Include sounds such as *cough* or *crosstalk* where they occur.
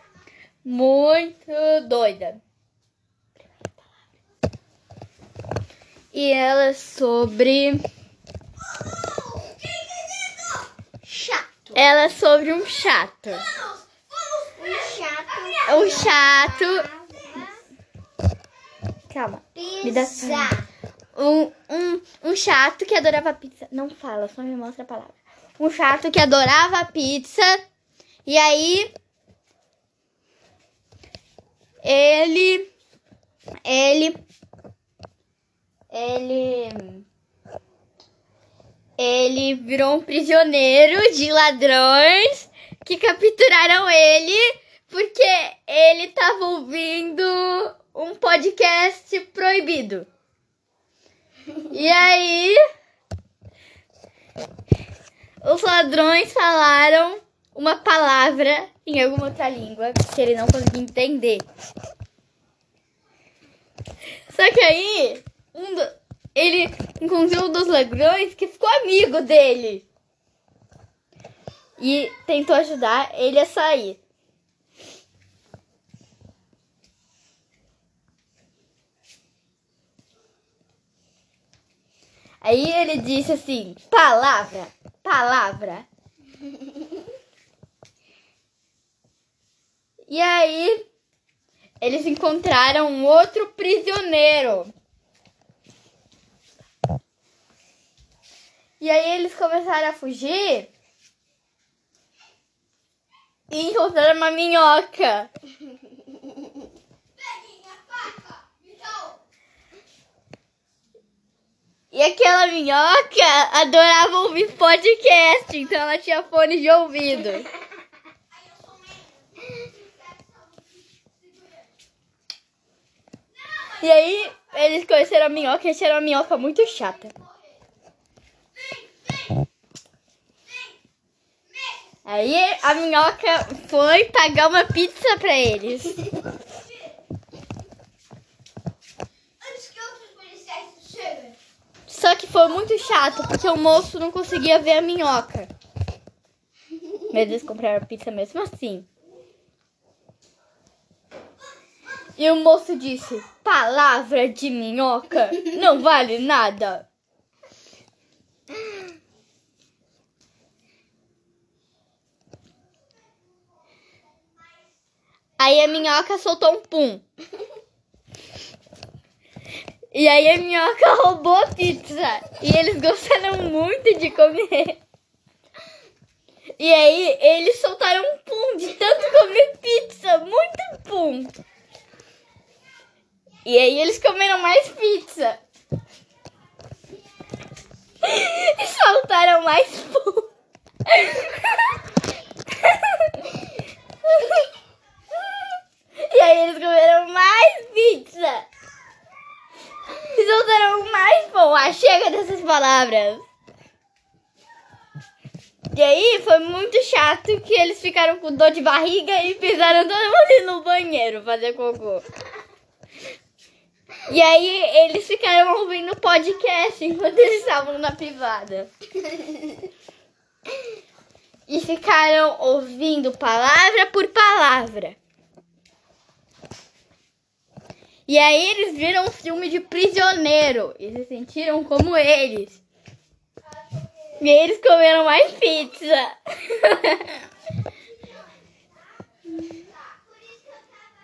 muito doida. E ela é sobre. Chato. Ela é sobre um chato. Um chato. Um chato. Calma. Me dá. Um, um, um chato que adorava pizza. Não fala, só me mostra a palavra. Um chato que adorava pizza. E aí. Ele. Ele. Ele. Ele virou um prisioneiro de ladrões que capturaram ele porque ele estava ouvindo um podcast proibido. E aí, os ladrões falaram uma palavra em alguma outra língua que ele não conseguia entender. Só que aí, um do- ele encontrou um dos ladrões que ficou amigo dele. E tentou ajudar ele a sair. Aí ele disse assim: palavra, palavra. E aí eles encontraram um outro prisioneiro. E aí eles começaram a fugir e encontraram uma minhoca. E aquela minhoca adorava ouvir podcast, então ela tinha fone de ouvido. E aí eles conheceram a minhoca e acharam a minhoca muito chata. Aí a minhoca foi pagar uma pizza pra eles. Antes que outros policiais cheguem. Só que foi muito chato, porque o moço não conseguia ver a minhoca. Mas eles compraram pizza mesmo assim. E o moço disse: Palavra de minhoca não vale nada. Aí a minhoca soltou um pum. E aí a minhoca *laughs* roubou a pizza. E eles gostaram muito de comer. E aí eles soltaram um pum de tanto comer pizza. Muito pum. E aí eles comeram mais pizza. *laughs* E soltaram mais pum. *laughs* E aí eles comeram mais pizza. E soltaram mais pão. Ah, chega dessas palavras. E aí foi muito chato que eles ficaram com dor de barriga e fizeram todo mundo no banheiro fazer cocô. E aí eles ficaram ouvindo podcast enquanto eles estavam na privada. E ficaram ouvindo palavra por palavra. E aí eles viram um filme de prisioneiro e se sentiram como eles. E eles comeram mais pizza.